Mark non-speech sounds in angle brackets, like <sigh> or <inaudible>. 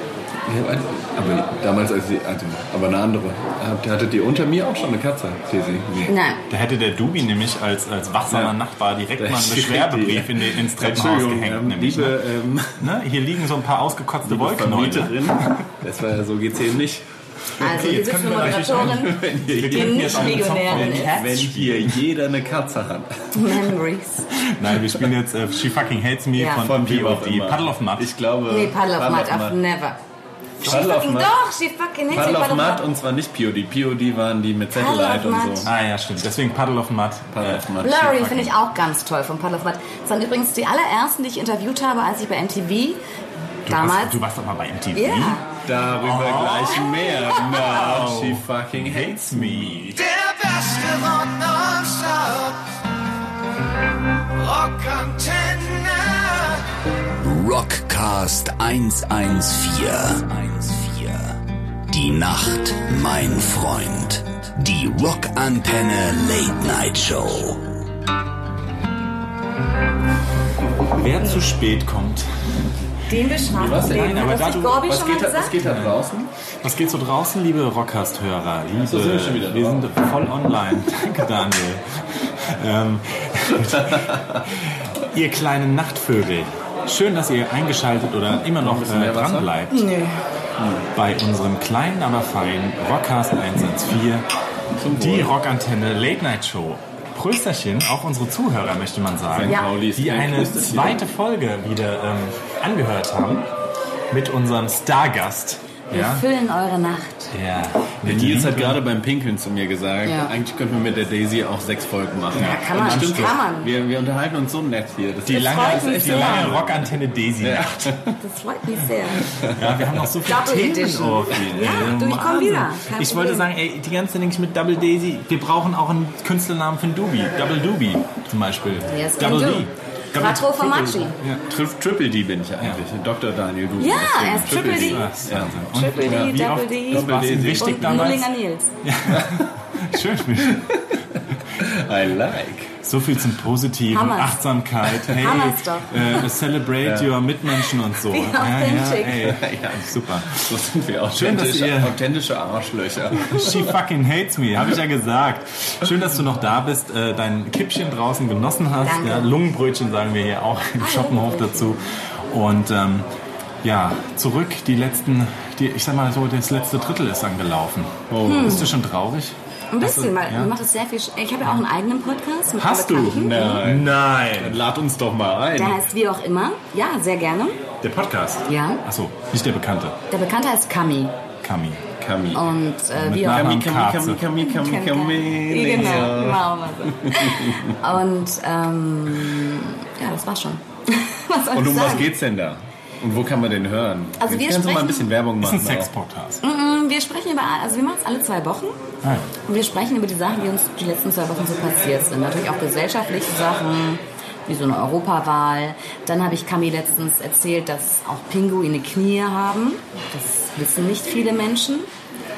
Ja, also, aber damals, als sie, also, aber eine andere. Habt- Hattet ihr unter mir auch schon eine Katze, Tesi? Nee. Nein. Da hätte der Dubi nämlich als, als wachsamer Ja. Nachbar direkt <laughs> mal einen Ich- Beschwerdebrief in den, ins Treppenhaus Entschuldigung, gehängt. ähm, nämlich, liebe, ähm, ne? Hier liegen so ein paar ausgekotzte liebe Wollknäuel. Vermieterin, das war ja so geht's hier nicht. Also die jetzt sitzende können wir natürlich Moderatorin, Wir die können jetzt nicht einen Legionärin Zopf- ist. Wenn hier jeder eine Katze hat. Memories. Nein, wir spielen jetzt äh, She Fucking Hates Me Ja. von, Von wem auch POD. immer. Paddle of Mud. Ich glaube. Nee, Paddle of Mud, I've Mud. never. Paddle of Mud. Doch, she fucking hates Paddle me, of Paddle Mud und zwar nicht POD. POD waren die mit Paddle of Satellite und Mud. so. ah ja, stimmt. Deswegen Paddle of Mud. Paddle of Mud. Blurry Fucking- finde ich auch ganz toll von Paddle of Mud. Das waren übrigens die allerersten, die ich interviewt habe, als ich bei MTV Du damals. Warst, du warst doch mal bei MTV. ja. Darüber Oh. gleich mehr. No, she fucking hates me. Der Beste von nonstop. Rock Antenne. Rockcast 114. Die Nacht, mein Freund. Die Rockantenne Late Night Show. Wer zu spät kommt. Den denn? bestraft den. Nein, aber Hat da das du- nicht Gorbi Was schon mal geht, da, gesagt? was geht da draußen? Was geht so draußen, liebe Rockcast-Hörer? Liebe, so, sind wir schon wieder wir drauf. sind voll online. <laughs> Danke, Daniel. ähm, <laughs> ihr kleinen Nachtvögel, schön, dass ihr eingeschaltet oder immer noch bisschen äh, mehr Wasser? dran bleibt. Bei unserem kleinen, aber feinen Rockcast 114, Zum die Wohl. Rockantenne Late Night Show. Prösterchen, auch unsere Zuhörer, möchte man sagen, Ja. Pauli ist die kein eine Prösterchen. zweite Folge wieder ähm, angehört haben mit unserem Stargast. Wir Ja? füllen eure Nacht. Ja. Der Nils hat gerade beim Pinkeln zu mir gesagt, Ja. eigentlich könnten wir mit der Daisy auch sechs Folgen machen. Ja, kann man, Und stimmt, kann man. Wir, wir unterhalten uns so nett hier. Das die ist- lange, freut das ist mich echt die sehr. lange Rockantenne Daisy. Ja. Das freut mich sehr. wir haben noch so viele Double Themen Edition. auf. Ja, du, ich komm wieder. Kein Ich wollte Problem. sagen, ey, die ganze Ding mit Double Daisy, wir brauchen auch einen Künstlernamen für einen Doobie. Double Doobie zum Beispiel. Yes, can Double do. D. Double Quattro Formaggi. Tri- Triple D bin ich eigentlich. Dr. Daniel, du. Ja, deswegen er ist Triple D. Das ist Wahnsinn. Und Triple D, wie oft- Double D. Das war ihm Double D. wichtig Und damals. Nulinger Nils. Schön. I like. So viel zum Positiven, Hammer's. Achtsamkeit. Hey, Hammer's doch. äh, celebrate your Mitmenschen und so. Wie authentic. ey. Ja. Super. So sind wir auch. Schön, dass Authentische- ihr- <laughs> authentische Arschlöcher. She fucking hates me, habe ich ja gesagt. Schön, dass du noch da bist, äh, dein Kippchen draußen genossen hast. Danke. Ja, Ah, Lungenbrötchen sagen wir hier auch im Schoppenhof dazu. Und ähm, ja, zurück, die letzten, die, ich sag mal so, das letzte Drittel ist angelaufen. Oh. Hm. Bist du schon traurig? Ein bisschen, weil ja. mir macht das sehr viel. Sch- Ich habe ja auch einen eigenen Podcast. Mit Hast du? Ne. Bekannten. Nein. Nein. Lad uns doch mal Der ein. heißt wie auch immer. Ja, sehr gerne. Der Podcast? Ja. Achso, nicht der Bekannte, Der Bekannte heißt Kami. Kami. Kami. Und äh, wie auch Nachnamen. Kami, Kami, Kami, Kami, Kami, Kami. Genau, genau. also. Und ähm, ja, das war's schon. <laughs> was soll Und ich um sagen? was geht's denn da? Und wo kann man den hören? Also Jetzt wir kannst du mal ein sprechen- bisschen Werbung Ist ein machen. auch. Sex-Podcast. Mm, Wir sprechen über, also wir machen es alle zwei Wochen. Ah, ja. Und wir sprechen über die Sachen, die uns die letzten zwei Wochen so passiert sind. Natürlich auch gesellschaftliche Sachen, wie so eine Europawahl. Dann habe ich Kami letztens erzählt, dass auch Pinguine Knie haben. Das wissen nicht viele Menschen.